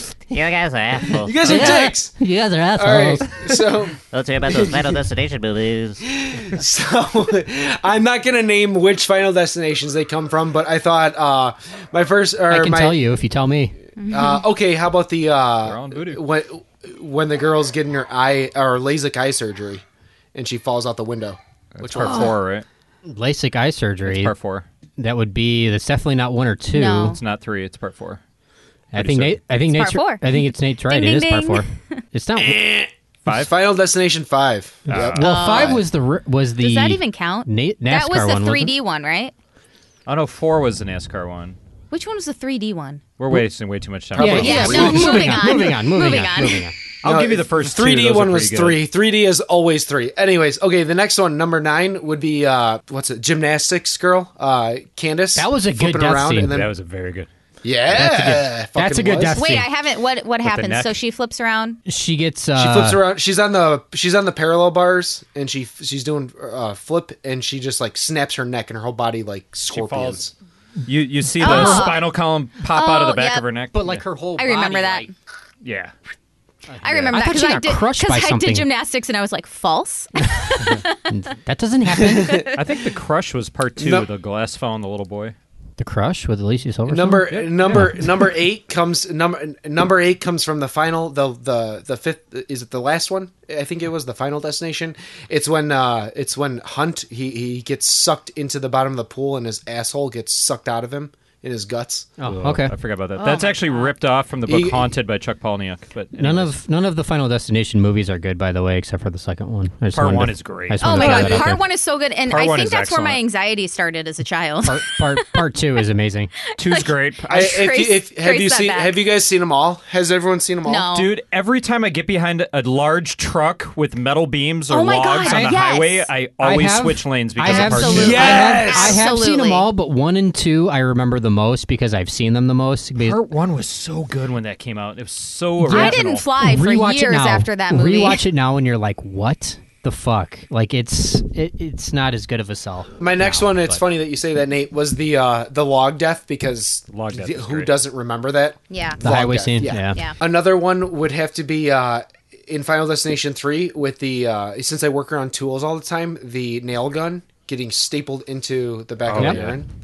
You guys are assholes. You guys are dicks. you guys are All right, assholes. so Don't you about those Final Destination movies? so I'm not gonna name which Final Destinations they come from, but I thought uh, my first or I can my tell you if you tell me. Uh, okay, how about the uh, on voodoo. when when the girl's getting her eye or LASIK eye surgery, and she falls out the window? Which Part four, right? LASIK eye surgery. Part four. That would be. That's definitely not one or two. No. It's not three. It's part four. I think Nate. I think It's Nate's. part four. I think it's Nate's right. Ding, it is ding, part ding. four. It's not. Eh. Five. Final Destination Five. Uh, Yep. well, five was the r- was the. Does that even count? Nate, NASCAR that was the one, wasn't 3D one, right? Oh no, four was the NASCAR one. Which one was the 3D one? We're wasting way too much time. it? on Yeah, that. yeah. Yeah, Moving, no, moving on. Moving on. Moving on. Moving on. I'll No, give you the first two. 3D Those are pretty one was good. three. 3D is always three. Anyways, okay. The next one, number nine, would be uh, what's it? Gymnastics girl, uh, Candace. That was a good flipping death around, scene. And then, That was a very good. yeah, That's a good- fucking that's a good was. death- Wait, See. I haven't. What what happens? neck. So she flips around. She gets. Uh, She flips around. She's on the she's on the parallel bars, and she she's doing uh, flip, and she just like snaps her neck, and her whole body like scorpions. You you see the Oh. spinal column pop out of the Oh, back yeah. of her neck, But like her whole. I remember that. yeah. I remember I that thought because she I, got did crushed because by I something. did gymnastics and I was like, false. that. That doesn't happen. I think the crush was part two. No. The glass fell on the little boy. the crush with Alicia Silverstone. Number number number eight comes number number eight comes from the final the the the fifth is it the last one I think it was the final destination. It's when uh it's when Hunt he he gets sucked into the bottom of the pool and his asshole gets sucked out of him in his guts. Oh, okay. I forgot about that. That's actually ripped off from the book He- Haunted by Chuck Palahniuk. But None anyways. of none of the Final Destination movies are good, by the way, except for the second one. I just Part wanted one to- is great. I just Oh my wanted to throw god, that out part there. one is so good, and Part I one think is that's where my excellent. anxiety started as a child. Part, part part two is amazing. two's great. I, I- if, you- Trace- if, have trace you that seen back. have you guys seen them all? Has everyone seen them all? No. Dude, every time I get behind a large truck with metal beams or Oh my logs God, on the yes. highway, I always I have- switch lanes I because have, of parts Park two. seen- Chan. Absolutely. I have, I Yes! have seen them Absolutely. all, but one and two I remember the most because I've seen them the most. Because- Part one was so good when that came out. It was so original. I didn't fly for Rewatch it years now. after that movie. Rewatch it now, and you're like, "What the fuck?" Like it's it, it's not as good of a sell. My next now, one, it's but- funny that you say that, Nate, was the uh, the log death because Log death th- is who great. doesn't remember that? Yeah. The Log highway death, scene, yeah. yeah. Yeah. Another one would have to be uh, in Final Destination three with the uh, since I work around tools all the time, the nail gun getting stapled into the back of yeah. my urine.